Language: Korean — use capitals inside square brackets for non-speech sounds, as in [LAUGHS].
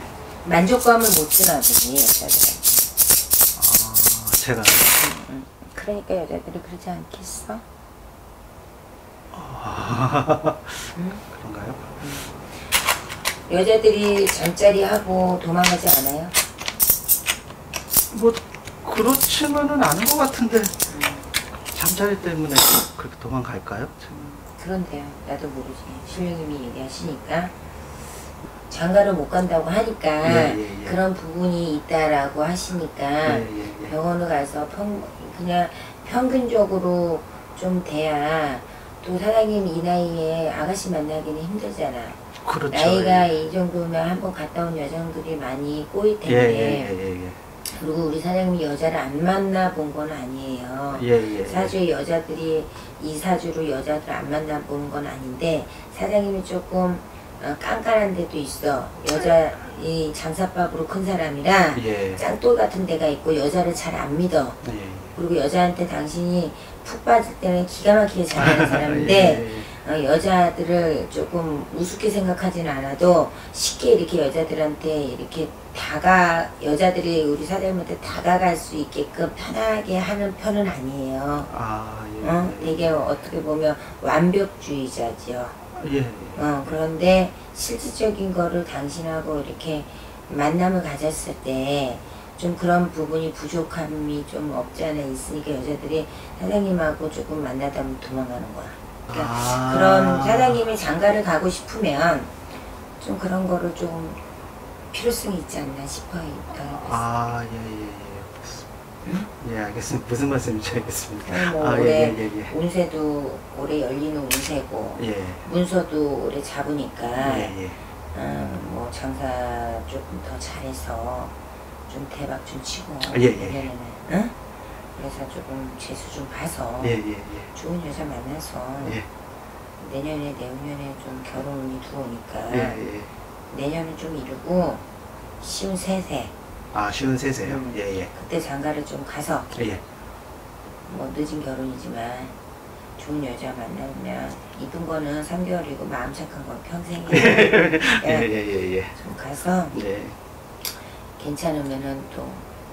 만족감을 못 주나 보지 여자들은. 아, 제가. 그러니까 여자들이 그러지 않겠어? 응? 그런가요? 여자들이 잠자리 하고 도망가지 않아요? 뭐, 그렇지만은 않은 것 같은데, 잠자리 때문에 그렇게 도망갈까요? 그런데요. 나도 모르지. 신령님이 얘기하시니까 장가를 못 간다고 하니까 예, 예, 예. 그런 부분이 있다라고 하시니까 예, 예, 예. 병원을 가서 평, 그냥 평균적으로 좀 돼야 또 사장님 이 나이에 아가씨 만나기는 힘들잖아. 그렇죠. 나이가 예. 이 정도면 한번 갔다 온 여성들이 많이 꼬일 예, 텐데 예, 예, 예. 그리고 우리 사장님이 여자를 안 만나 본 건 아니에요. 예, 예. 예. 사주의 여자들이 이 사주로 여자들 안 만나보는 건 아닌데 사장님이 조금 어, 깐깐한 데도 있어 여자 이 장사밥으로 큰 사람이라 예. 짱돌 같은 데가 있고 여자를 잘 안 믿어 예. 그리고 여자한테 당신이 푹 빠질 때는 기가 막히게 잘하는 [LAUGHS] 사람인데 예, 예. 어, 여자들을 조금 우습게 생각하지는 않아도 쉽게 이렇게 여자들한테 이렇게 다가 여자들이 우리 사장님한테 다가갈 수 있게끔 편하게 하는 편은 아니에요. 아, 예. 어, 되게 어떻게 보면 완벽주의자죠. 예. 어, 그런데 실질적인 거를 당신하고 이렇게 만남을 가졌을 때 좀 그런 부분이 부족함이 좀 없지 않아 있으니까 여자들이 사장님하고 조금 만나다 보면 도망가는 거야. 그러니까 아. 그런 사장님이 장가를 가고 싶으면 좀 그런 거를 좀 필요성이 있지 않나 싶어요. 아, 예, 예, 예. 예, 알겠습니다. 무슨 말씀인지 알겠습니다. 어, 뭐 아, 예, 올해 예, 예, 예. 운세도 올해 열리는 운세고 예. 문서도 올해 잡으니까 예, 예. 음, 뭐 장사 조금 더 잘해서 좀 대박 좀 치고 예, 예. 내년에는 응? 그래서 조금 재수 좀 봐서 예, 예, 예. 좋은 여자 만나서 예. 내년에 내후년에 좀 결혼이 들어오니까 예, 예. 내년은 좀 이르고 쉬운 세세 아, 쉬운 세세요. 음. 예, 예. 그때 장가를 좀 가서 예. 뭐 늦은 결혼이지만 좋은 여자 만나면 이쁜 거는 3개월이고 마음 착한 건 평생이에요. [LAUGHS] 예, 예. 예, 예, 예. 좀 가서 네. 괜찮으면은 또